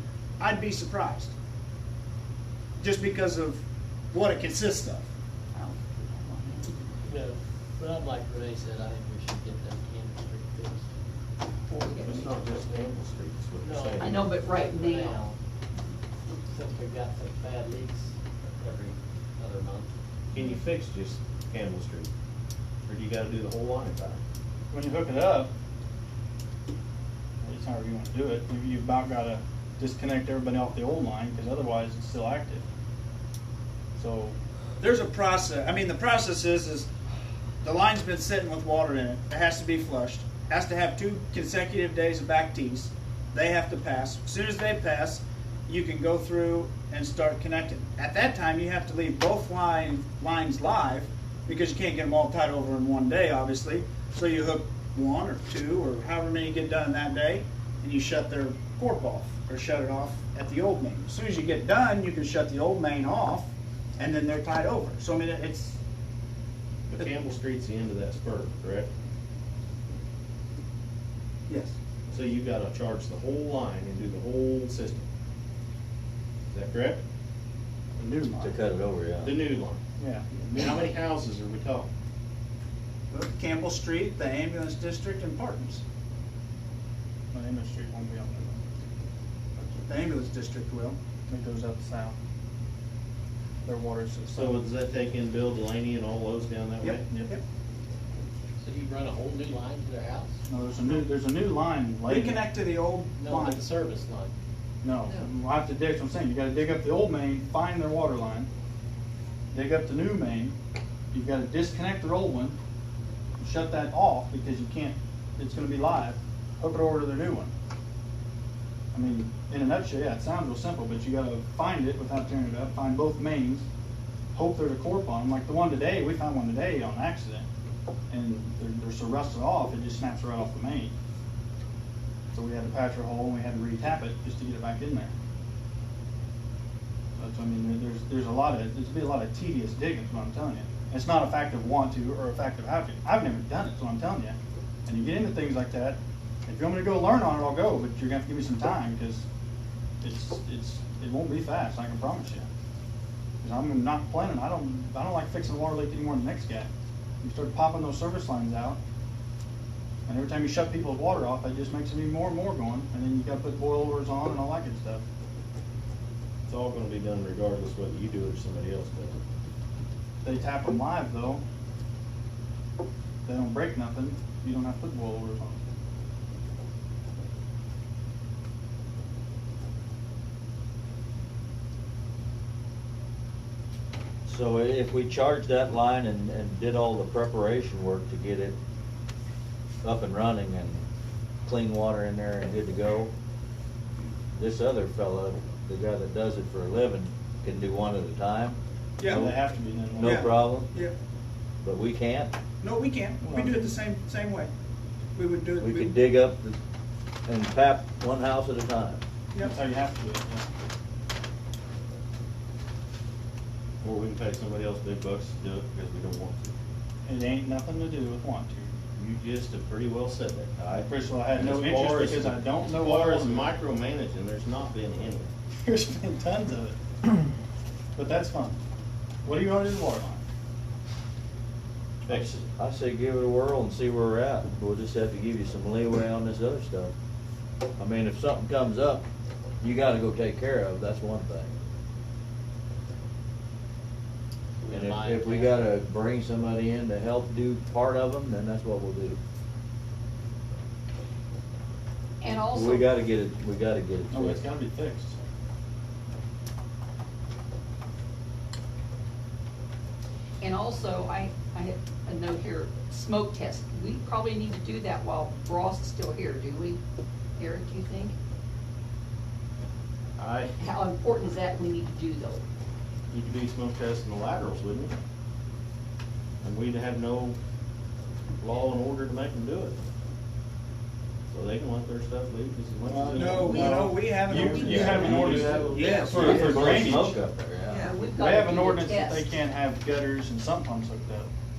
I'd be surprised. Just because of what it consists of. I don't- I don't want it. No, but I'd like Renee said, I think we should get that Cannon Street fixed. It's not just Campbell Street, it's what No. you're saying. I know, but right now, Since we've got such bad leaks every other month. Can you fix just Campbell Street? Or do you gotta do the whole line back? when you hook it up, it's however you want to do it, you- you've about got to disconnect everybody off the old line, because otherwise it's still active. So, There's a process, I mean, the process is, is the line's been sitting with water in it, it has to be flushed, has to have two consecutive days of back tees, they have to pass. As Soon as they pass, you can go through and start connecting. At that time, you have to leave both line, lines live, because you can't get them all tied over in one day, obviously. So you hook one or two, or however many get done that day, and you shut their corp off, or shut it off at the old main. As soon as you get done, you can shut the old main off, and then they're tied over. So I mean, it's, But Campbell Street's the end of that spur, correct? yes. So you gotta charge the whole line and do the whole system. Is that correct? the new To line, cut it over, yeah. The new line. yeah. I mean, How many houses are we talking? Campbell Street, the ambulance district, and Parton's. My Emmett Street won't be on The there. ambulance district will. It goes up south. Their water's. So does that take in Bill Delaney and all those down that way? Yep, yep. So you run a whole new line to their house? No, there's a new, there's a new line laid. Reconnect to the old No, line. the service line. No, No. I have to dig, that's what I'm saying, you gotta dig up the old main, find their water line, dig up the new main, you've gotta disconnect their old one, shut that off, because you can't, it's gonna be live, hook it over to their new one. I mean, in a nutshell, yeah, it sounds real simple, but you gotta find it without tearing it up, find both mains, hope there's a corp on them, like the one today, we found one today on accident, and they're, they're so rusted off, it just snaps right off the main. So we had to patch our hole and we had to re-tap it just to get it back in there. That's, I mean, there- there's, there's a lot of, there's be a lot of tedious digging, is what I'm telling you. It's not a fact of want to or a fact of how to. I've never done it, is what I'm telling you. And you get into things like that, if you want me to go learn on it, I'll go, but you're gonna have to give me some time, because it's, it's, it won't be fast, I can promise you. Because I'm not planning, I don't, I don't like fixing a water leak anymore than the next guy. You start popping those service lines out, and every time you shut people's water off, that just makes them even more and more going, and then you gotta put boilers on and all that good stuff. It's all gonna be done regardless whether you do it or somebody else does it. They tap them live though. They don't break nothing, you don't have to put boilers on. So if we charged that line and, and did all the preparation work to get it up and running and clean water in there and good to go, this other fella, the guy that does it for a living, can do one at a time, Yeah. They have to be done. no Yeah. problem, Yeah, but we can't. no, we can't, we do it the same, same way. We would do it. We can dig up the- and tap one house at a time. Yep. That's how you have to do it, Or we can pay somebody else big bucks to do it because we don't want to. yeah. It ain't nothing to do with want to. You just have pretty well said that. I First of all, I had no As far interest as- because I don't know As what far was as micromanaging, there's not been any. There's been tons of it. But that's fun. What do you want to do with water line? Fix it. I say give it a whirl and see where we're at. We'll just have to give you some leeway on this other stuff. I mean, if something comes up, you gotta go take care of, that's one thing. And if, if we gotta bring somebody in to help do part of them, then that's what we'll do. and We also, gotta get it, we gotta get it Oh, it's fixed. gotta be fixed. and also, I, I have a note here, smoke test. We probably need to do that while Ross is still here, do we? Eric, you think? I, How important is that we need to do though? you could do smoke tests in the laterals, wouldn't you? And we'd have no law and order to make them do it. So they can let their stuff leak as much as. they Uh, No, want. no, we haven't. You, you have an You ordinance. have- Yes. For, for Blow Smoke drainage. up there, yeah. We've They gotta have do an the ordinance that they test. can't have gutters and sump pumps hooked up.